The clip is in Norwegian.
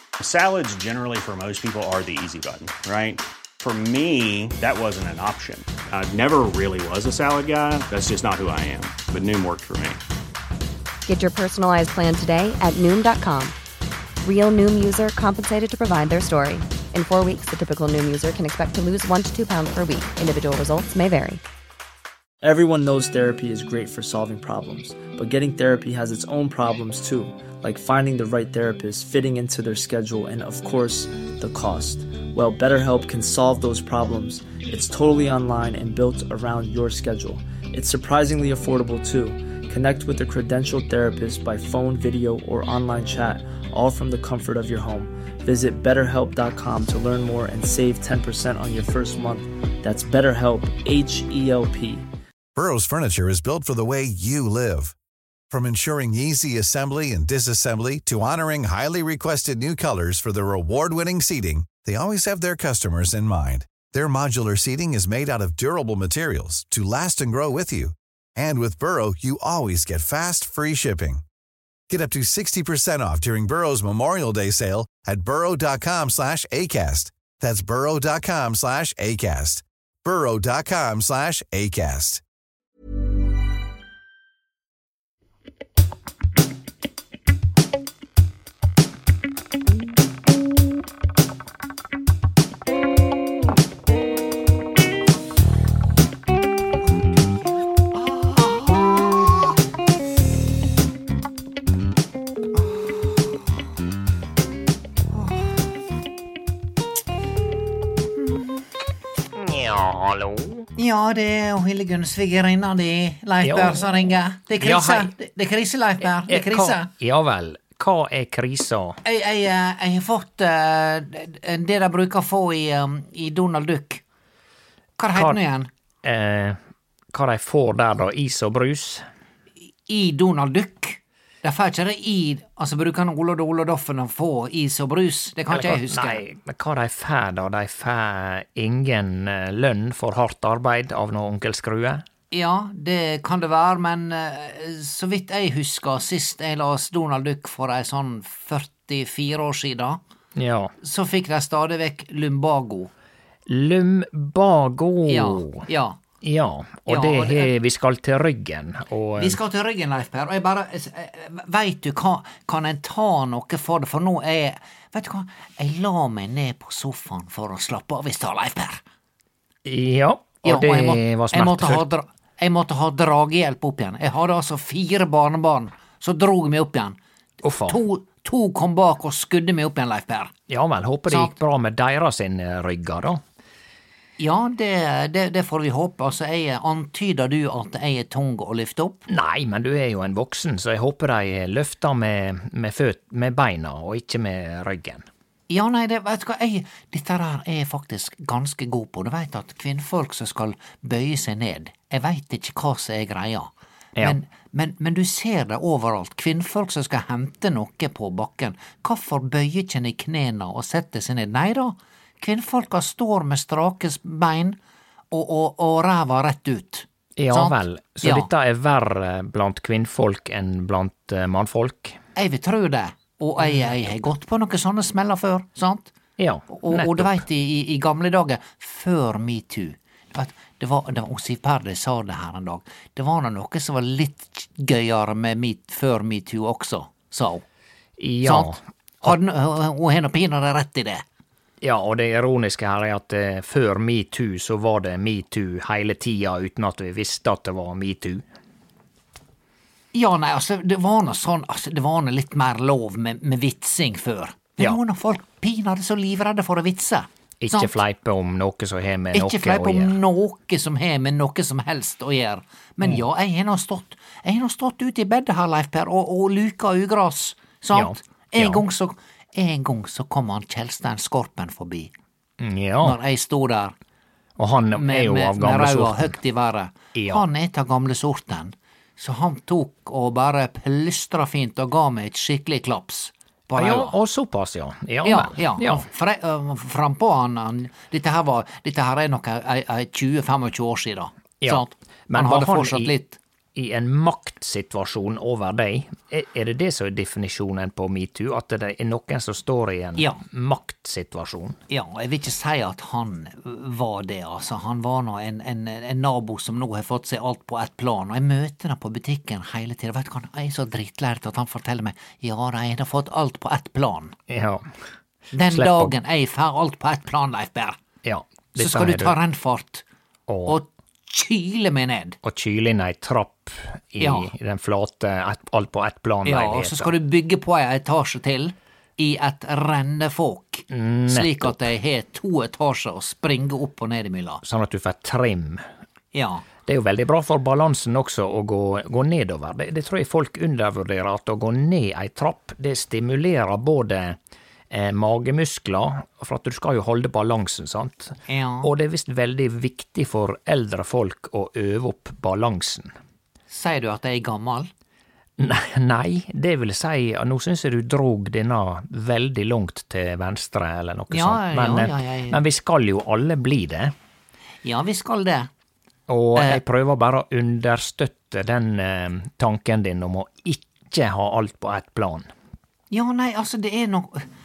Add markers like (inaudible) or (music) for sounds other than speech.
Salads, generally, for most people, are the easy button, right? For me, that wasn't an option. I never really was a salad guy. That's just not who I am. But Noom worked for me. Get your personalized plan today at Noom.com. Real Noom user compensated to provide their story. In four weeks, the typical Noom user can expect to lose one to two pounds per week. Individual results may vary. Everyone knows therapy is great for solving problems, but getting therapy has its own problems too, like finding the right therapist, fitting into their schedule, and of course, the cost. Well, BetterHelp can solve those problems. It's totally online and built around your schedule. It's surprisingly affordable too. Connect with a credentialed therapist by phone, video, or online chat, all from the comfort of your home. Visit betterhelp.com to learn more and save 10% on your first month. That's BetterHelp, H E L P. Burrow's furniture is built for the way you live. From ensuring easy assembly and disassembly to honoring highly requested new colors for their award-winning seating, they always have their customers in mind. Their modular seating is made out of durable materials to last and grow with you. And with Burrow, you always get fast, free shipping. Get up to 60% off during Burrow's Memorial Day sale at burrow.com slash ACAST. That's burrow.com slash ACAST. burrow.com slash ACAST. Ja, hallo. Ja, det er jo Hildegunn, svigerinna di, Leif Ja. Berr, som ringer. Det er Ja, krise. hei. det, det er krise, Leif Berr. Det er Eh, krise. hva- Ja vel. Hva er krisa? Jeg, jeg, eh, jeg har fått eh, det det de bruker å få i, um, i Donald Duck. Hva heter Hva- den igjen? Eh, hva de får der, da? Is og brus? I Donald Duck? De får ikke det i Altså, bruker han Ole og Ole Doffen å få is og brus? Det kan ikke Eller jeg hva- huske. Nei, men hva de får da? De får ingen eh, lønn for hardt arbeid av noe onkel Skrue? Ja, det kan det være, men eh, så vidt jeg husker sist jeg las Donald Duck for ei sånn 44 år siden, Ja. så fikk de stadig vekk lumbago. Lumbago. Ja. ja. Ja, og Ja, det og det- har Vi skal til ryggen, og Vi skal til ryggen, Leif Per, og jeg bare Veit du hva, kan en ta noe for det, for nå er jeg Vet du hva, jeg la meg ned på sofaen for å slappe av i stad, Leif Per. eh, Ja, og Ja, det jeg må- var jeg måtte, ha smertefullt. dra, jeg måtte ha dragehjelp opp igjen. Jeg hadde altså fire barnebarn som drog meg opp igjen. Uffa. To, to kom bak og skudde meg opp igjen, Leif Per. Ja vel, håper det Sant. gikk bra med deres sine rygger, da. Ja, det, det, det får vi håpe. Altså, jeg antyder du at jeg er tung å løfte opp? Nei, men du er jo en voksen, så jeg håper de løfter med, med, føt, med beina og ikke med ryggen. Ja, nei, det, vet du hva, jeg, dette her er jeg faktisk ganske god på. Du veit at kvinnfolk som skal bøye seg ned, jeg veit ikke hva som er greia. Ja. Men, men, men du ser det overalt. Kvinnfolk som skal hente noe på bakken. Hvorfor bøyer ikke en i knærne og setter seg ned? Nei da, kvinnfolka står med strake bein og, og, og ræva rett ut. Ja Sant? vel, så Ja. dette er verre blant kvinnfolk enn blant eh, mannfolk? Jeg vil tro det. Og jeg, jeg har gått på noen sånne smeller før, sant? Ja, Og, og du veit, i, i, i gamle dager, før metoo du vet, det var, det var, og Siv Perdi sa det her en dag. Det var da noe som var litt gøyere med Me- før metoo også, sa hun. Ja, Sant? Hadde, hun hun har nå pinadø rett i det. ja, og det ironiske her er at eh, før metoo så var det metoo hele tida uten at vi visste at det var metoo. Ja, nei, altså, det var nå sånn altså, Det var nå litt mer lov med, med vitsing før. Men Ja. nå er nå folk pinadø så livredde for å vitse. Ikke sant? fleipe om noe som har med noe Ikke fleip å om gjøre. noe som har med noe som helst å gjøre. Men Mm. ja, jeg har nå stått Jeg har nå stått ute i bedet her, Leif Per, og, og luka ugras, sant? Ja, ja. En, gang så, en gang så kom han Kjelstein Skorpen forbi, Ja, når jeg sto der og han er med, jo med, av med gamle ræva sorten. høgt i været. Ja. Han er av gamle sorten, så han tok og bare plystra fint og ga meg et skikkelig klaps på Ja, ræva. og såpass, ja. Ja, Ja, vel. ja. ja. Fra, øh, frampå han, han Dette her, var, dette her er nok ei- ei- ei 20-25 år siden. Ja, sant? men han var hadde han fortsatt i- litt. i en maktsituasjon over deg. Er er det det som er definisjonen på metoo? At det er noen som står i en Ja. maktsituasjon? Ja, jeg vil ikke si at han var det, altså. Han var nå en, en, en nabo som nå har fått seg alt på ett plan, og jeg møter ham på butikken hele tida. Vet du hva, jeg er så drittlært at han forteller meg ja, de har nå fått alt på ett plan. Ja. Den Slipp han. dagen jeg får alt på ett plan, Leif Berr, ja. så Dette skal er du ta rennfart Og- og kyle meg ned. Og kyle inn ei trapp i Ja. den flate, et, alt på ett plan Ja, og så skal du bygge på ei etasje til i et rennefåk, Mm, slik at de har to etasjer å springe opp og ned imellom. Sånn at du får trim. Ja. Det er jo veldig bra for balansen også å gå, gå nedover. Det, det tror jeg folk undervurderer, at å gå ned ei trapp, det stimulerer både eh, magemuskler, for at du skal jo holde balansen, sant? Ja. Og det er visst veldig viktig for eldre folk å øve opp balansen. (laughs) Sier du at jeg er gammel? Nei, Nei, det vil si Nå syns jeg du drog denne veldig langt til venstre, eller noe Ja, sånt. Men, ja, eh, ja, ja, ja. men vi skal jo alle bli det. Ja, vi skal det. Og Eh. jeg prøver bare å understøtte den eh, tanken din om å ikke ha alt på ett plan. Ja, nei, altså, det er noe